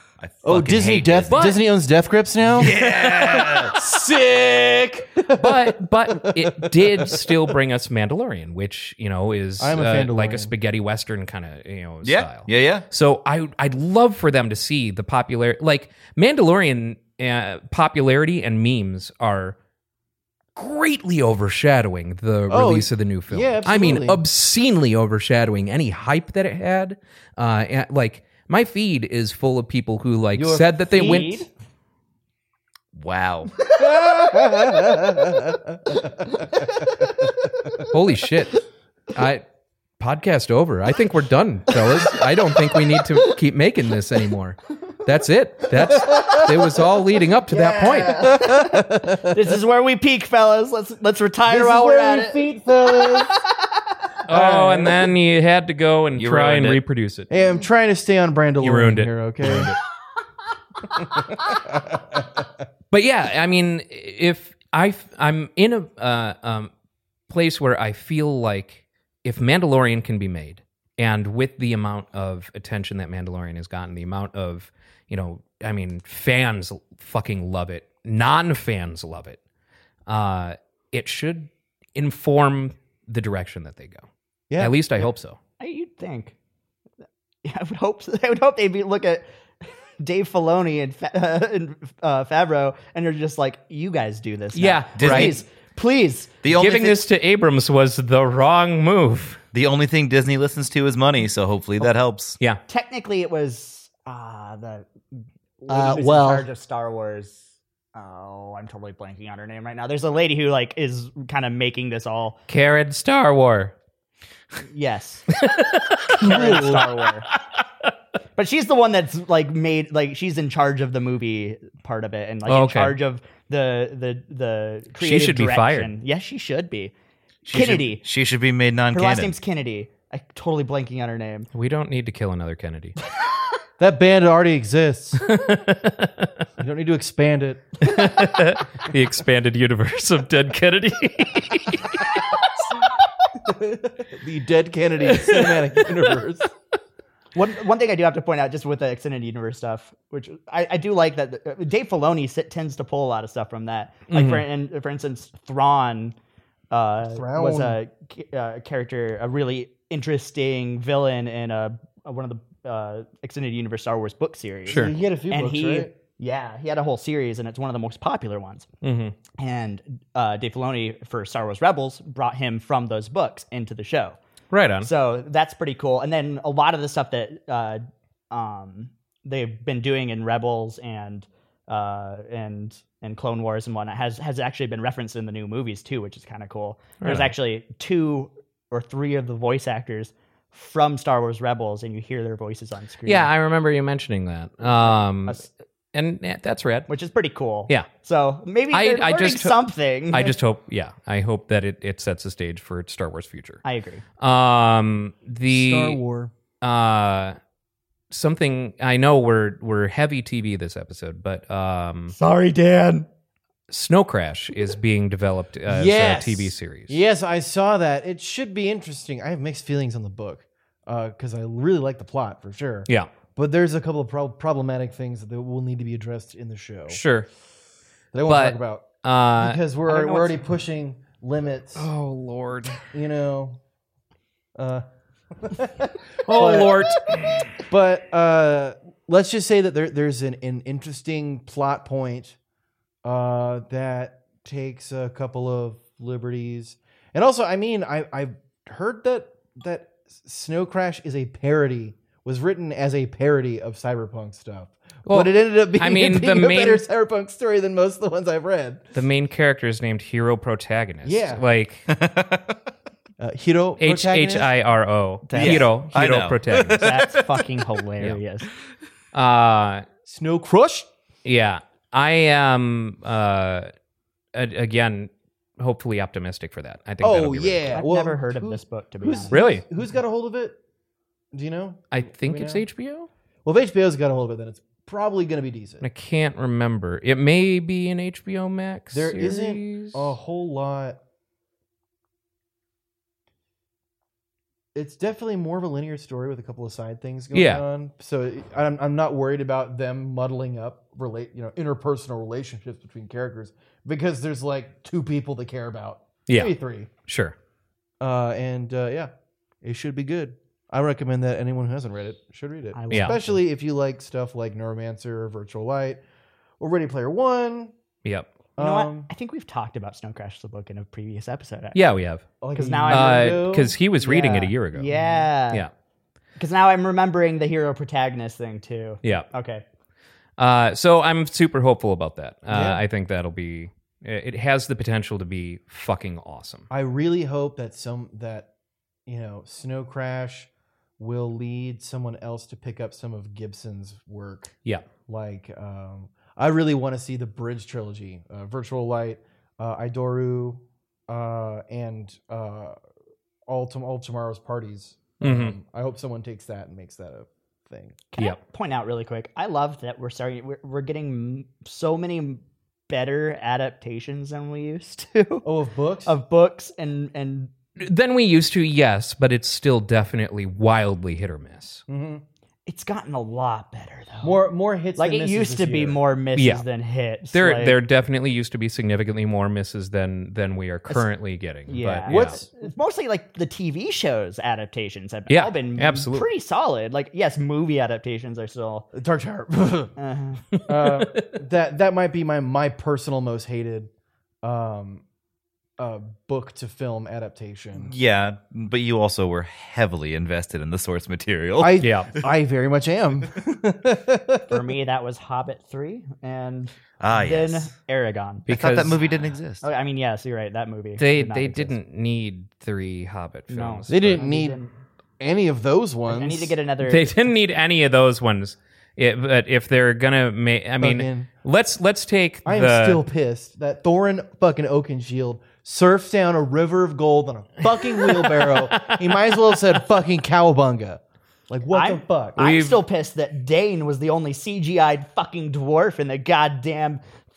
I Oh, fucking Disney hate Death. But- Disney owns Death Grips now. but but it did still bring us Mandalorian, which you know is I'm a uh, Fandalorian. like a spaghetti western kind of you know Yeah, style. yeah, yeah. So I I'd love for them to see the popular like Mandalorian uh, popularity and memes are greatly overshadowing the Oh, release of the new film. yeah, I mean absolutely. obscenely overshadowing any hype that it had. Uh, and, like my feed is full of people who like Your said that they feed? went. Wow. Holy shit! I podcast over. I think we're done, fellas. I don't think we need to keep making this anymore. That's it. That's it was all leading up to that point. this is where we peak, fellas. Let's let's retire This is while we're where at we it. feed fellas. Oh, and then you had to go and You try ruined and it. reproduce it. hey, I'm trying to stay on Brandalorian You ruined it. here. Okay. But yeah, I mean, if I I'm in a uh, um, place where I feel like if Mandalorian can be made, and with the amount of attention that Mandalorian has gotten, the amount of you know, I mean, fans fucking love it. Non fans love it. Uh, it should inform the direction that they go. Yeah. At least I hope so. I- You'd think. I would hope. I would hope they'd be look at Dave Filoni and, Fa- and uh, Favreau, and they're just like, "You guys do this." now. Yeah, Disney- please, please. The only Giving thi- this to Abrams was the wrong move. the only thing Disney listens to is money, so hopefully that helps. Yeah. Technically, it was uh, the lady Uh, who's well- in charge of Star Wars. Oh, I'm totally blanking on her name right now. There's a lady who like is kind of making this all. Karen Star War. Yes, Karen Star Wars. But she's the one that's like made like she's in charge of the movie part of it and like Oh, in okay. charge of the the the She creative should be fired. direction. Yes, she should be. She Kennedy. Should, she should be made Her last non-canon. name's Kennedy. I'm totally blanking on her name. We don't need to kill another Kennedy. That band already exists. you don't need to expand it. the expanded universe of dead Kennedy. The Dead Kennedy Cinematic Universe. One one thing I do have to point out, just with the extended universe stuff, which I, I do like that uh, Dave Filoni sit, tends to pull a lot of stuff from that. Like for in, for instance, Thrawn, uh, was a ca- uh, character, a really interesting villain in a, uh, one of the uh, extended universe Star Wars book series. Sure. You get a few and books, he right? yeah he had a whole series, and it's one of the most popular ones. Mhm. And uh, Dave Filoni for Star Wars Rebels brought him from those books into the show. Right on. So that's pretty cool. And then a lot of the stuff that uh, um, they've been doing in Rebels and uh, and and Clone Wars and whatnot has has actually been referenced in the new movies too, which is kind of cool. There's actually two or three of the voice actors from Star Wars Rebels, and you hear their voices on screen. Yeah, I remember you mentioning that. Um, Us- and yeah, that's rad. which is pretty cool. Yeah. So maybe I- they're I learning just- something. I just hope, yeah, I hope that it, it sets the stage for its Star Wars future. I agree. Um, the Star War. uh, something I know we're we're heavy TV this episode, but um, Sorry, Dan. Snow Crash is being developed as Yes. a TV series. Yes, I saw that. It should be interesting. I have mixed feelings on the book because I really like the plot for sure. Yeah, But there's a couple of prob- problematic things that will need to be addressed in the show sure. that I want But- to talk about Uh, because I we're, don't we're know already pushing limits. oh Lord, You know, uh, oh Lord. but uh, let's just say that there, there's an, an interesting plot point uh, that takes a couple of liberties, and also, I mean, I, I've heard that that Snow Crash is a parody, was written as a parody of cyberpunk stuff. Well, but it ended up being, I mean, being the a main- better cyberpunk story than most of the ones I've read. the main character is named Hero Protagonist. Yeah. like Uh, Hiro H H protagonist? I R O. That's- Hero I Hero know. Protagonist. That's fucking hilarious. Uh, Snow Crush. yeah, I am uh, a- again hopefully optimistic for that. I think. that'll Oh be really yeah, I've Well, never heard of who- this book to be Who's honest. Really? Who's got a hold of it? Do you know? I think it's Yeah. HBO. Well, if HBO's got a hold of it, then it's probably going to be decent. I can't remember. It may be an HBO Max. There series. not a oh. whole lot. It's definitely more of a linear story with a couple of side things going Yeah. on. So it- I'm, I'm not worried about them muddling up relate, you know, interpersonal relationships between characters because there's like two people they care about. Yeah. Maybe three. Sure. Uh, and uh, yeah, it should be good. I recommend that anyone who hasn't read it should read it, I will. Yeah. especially if you like stuff like Neuromancer, Virtual Light, or Ready Player One. Yep. You know what? Um, I think we've talked about Snow Crash the book in a previous episode. actually. Yeah, we have. like 'Cause a now year I ago. Because Uh, he was reading Yeah. it a year ago. Yeah. Yeah. Because now I'm remembering the hero protagonist thing too. Yeah. Okay. Uh, so I'm super hopeful about that. Uh, Yeah. I think that'll be. It has the potential to be fucking awesome. I really hope that some that you know Snow Crash will lead someone else to pick up some of Gibson's work. Yeah. Like um, I really want to see the Bridge trilogy, uh, Virtual Light, uh, Idoru, uh, and uh, all tom- all tomorrow's parties. Uh-huh. Mhm. Um, I hope someone takes that and makes that a thing. Can Yeah. I point out really quick? I love that we're starting. We're, we're getting m- so many better adaptations than we used to Oh, of books. of books and and Than we used to, yes, but it's still definitely wildly hit or miss. Mhm. it's gotten a lot better though. More more hits. Like than it misses used to this be year. more misses Yeah. than hits. There, like, there definitely used to be significantly more misses than than we are currently getting. Yeah. But, What's it's mostly like the TV shows adaptations have Yeah, all been absolutely. pretty solid. Like yes, movie adaptations are still. Dark Tower. Uh, uh, that that might be my my personal most hated um uh book to film adaptation. Yeah, but you also were heavily invested in the source material. I yeah, I very much am. for me, that was Hobbit three and ah, then yes. Aragon. I because thought that movie didn't exist. Oh, I mean, yes, you're right. That movie. they did not they exist. didn't need three Hobbit No. films. they but- didn't need didn't. any of those ones. I need to get another. They didn't need any of those ones. It, but if they're gonna make, I mean, Fucking- let's let's take. I am the, still pissed that Thorin fucking Oakenshield surfs down a river of gold on a fucking wheelbarrow. he might as well have said fucking cowabunga. Like what I'm, the fuck? I'm We've- still pissed that Dane was the only CGI'd fucking dwarf in the goddamn.